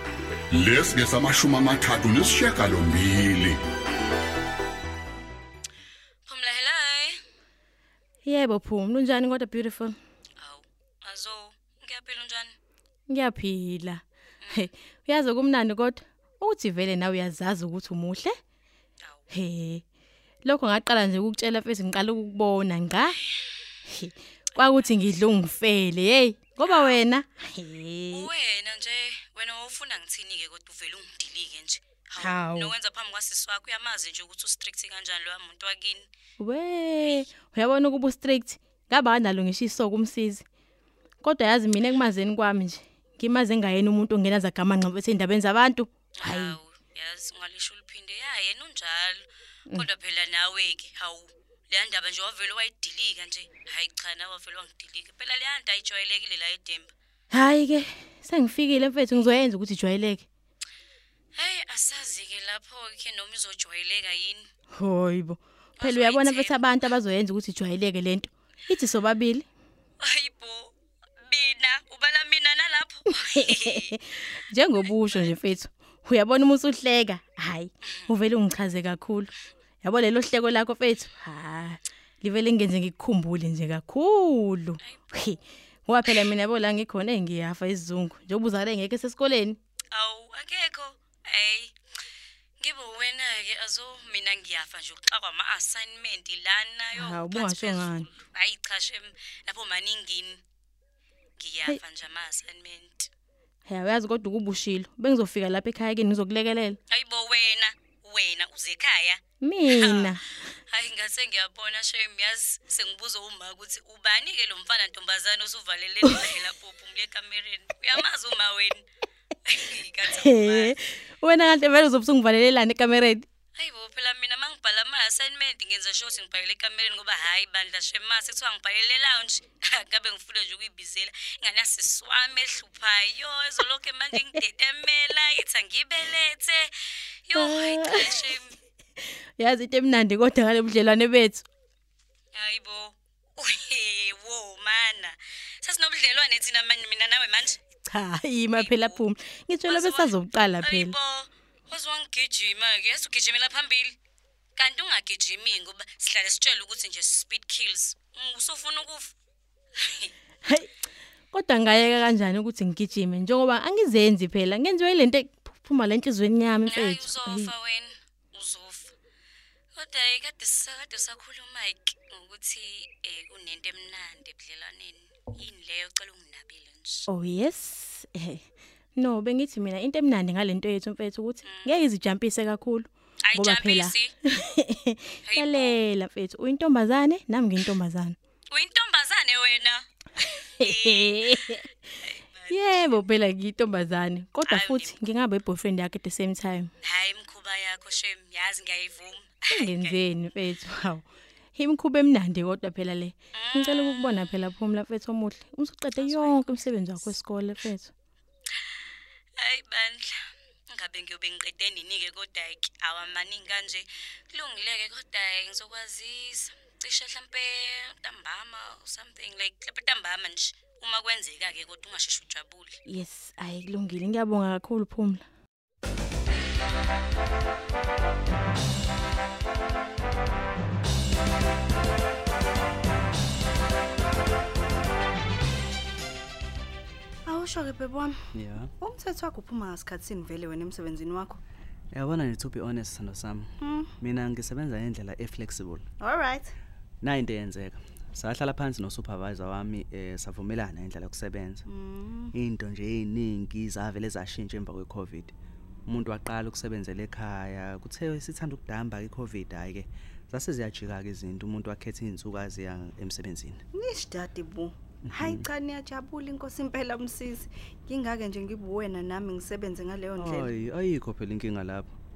lesi ngesamashumi amathathu nesishiyagalo lombili Phumla hello. Yebo Phumla, unjani kodwa beautiful? Aw, azo, ngiyaphila njani? Ngiyaphila. Hey, uyazi kumnandi kodwa ukuthi vele nawe uyazazi ukuthi umuhle. Aw, He. Lokho ngaqala nje ukukutshela mfethu ngiqala ukukubona nga. He, Kwakuthi ngidla ungifele, hey. Ngoba wena, he. wena nje, wena ufuna ngithini ke kodwa uvela ungidilike nje. Hawu, Hawu. Nokwenza phambi kwasisi wakho uyamazi nje ukuthi ustrict kanjani lo muntu wakini. We, uyabona ukuba strict. Ngaba nalo ngishiso kumsizi. Kodwa yazi mina ekumazeni kwami nje, ngimaze ngayena umuntu ongena zagama ngqobo ezindabeni zabantu. Hayi. Hawu, yazi ungalisho uliphinde ya yena unjalo. Mm. Kodwa phela nawe ke, hawu. Le ndaba nje wavela wayidilika nje. Hayi cha, nawe wavela wangidilika. Phela le nto ayijwayelekile la eDembe. Hayi ke sengifikile mfethu ngizoyenza ukuthi ujwayeleke. Hey, asazi ke lapho ke noma izojwayeleka yini. Hoyibo. Phela Bazoyithemba. uyabona mfethu abantu abazoyenza ukuthi ujwayeleke lento. Ithi sobabili. Hayibo. Mina, ubala mina nalapho. Njengobusho nje mfethu. Uyabona umuntu uhleka. Hayi, uvele ungichaze kakhulu. Yabo lelo hleko lakho mfethu. Ha. Livele ngenze ngikukhumbule nje kakhulu. He, Ngoba phela mina yabo la ngikhona eh, ngiyafa isizungu. Njengoba uzale ngeke sesikoleni. Awu akekho. Hey. Ngibo wena ke azo mina ngiyafa nje ukuxa kwama assignment lana yo. Hawu, phansi bungasho ngani. phezulu. Hayi cha shem lapho maningini. Ngiyafa nje ama assignment. Hey, uyazi kodwa ukubushilo. Bengizofika lapha ekhaya kini ngizokulekelela. Hayibo wena, wena uzekhaya. Mina. Hayi ngase ngiyabona shem yazi sengibuza uma ukuthi ubani ke lo mfana ntombazana osuvalelele phela phuphu ngile kamereni. Uyamazi uma wena. Ngathi umazi. He. Wena kanti vele uzobe ungivalelelana ekamereni. Hayibo phela mina mangibhala ama assignment ngenza sure ukuthi ngibhalele ekamereni ngoba hayi bandla shema sekuthiwa ngibhalele lounge ngabe ngifuna nje ukuyibizela ingane siswami ehluphayo ezolokhu manje ngidedemela ithi angibelethe yo hayi cha shem Yazi into emnandi kodwa ngale budlelwane bethu. hayibo Uhe, wo mana sasinobudlelwane thina manje mina nawe manje Cha, yima phela Hayibo. Phumi. Ngitshela Waze wa- besazokuqala phela. hayibo wazowangigijima ke yase ugijimela phambili kanti ungagijimi ngoba sihlale sitshela ukuthi nje speed kills Mm, usufuna ukufa Hey. Kodwa ngayeka kanjani ukuthi ngigijime njengoba angizenzi phela. Ngenziwe lento ephuma la enhlizweni yami hayi mfethu. Hey. uzofa wena uzofa kodwa hhayi, kade sisakade usakhuluma ke ngokuthi um kunento emnandi ebudlelwaneni yini leyo cela unginabile nje Oh yes. Eh. No, bengithi mina into emnandi ngalento yethu mfethu ukuthi Mm. ngeke izijampise kakhulu. Ngoba phela. ayijampisi Yalela mfethu, uyintombazane nami ngiyintombazane. uyintombazane wena Yebo phela ngiyintombazane kodwa Ayi, futhi ngingabe boyfriend yakhe at the same time. hayi mkhuba yakho shem yazi ngiyayivuma Ngenzeni mfethu hawo. Imkhuba emnandi kodwa phela le. Ngicela ukukubona phela Phumla mfethu omuhle. Umsuqede yonke umsebenzi wakho wesikole mfethu. hayi bandla ngabe ngiyobe ngiqede nini-ke kodwa-ke awamaningi kanje kulungileke kodwa-ke ngizokwazisa cishe hlampe ntambama or something like hlampe ntambama nje uma kwenzeka-ke kodwa ungasheshe ujabule Yes, ayi kulungile. Ngiyabonga kakhulu Phumla. awusho-ke bebami ya umthetho wakho uphuma ngasikhathisini vele wena emsebenzini wakho yabona nje to be honest sithando sami Mm. mina ngisebenza ngendlela e-flexible all right nayo into eyenzeka sahlala phansi nosupervisor wami um savumelana ngendlela yokusebenza Mm. into nje ey'ningi zavele zashintsha emva kwe-covid umuntu waqala ukusebenzela ekhaya kuthe sithanda ukudamba-ke i-covid hhayi-ke zaseziyajika-ke izinto umuntu wakhetha iy'nsuku aziya emsebenzini nishidade bu Mhm. hayi cha niyajabula inkosi impela msisi ngingake nje ngibuwena nami ngisebenze ngaleyo ndlela Ayi- ayikho phela inkinga lapho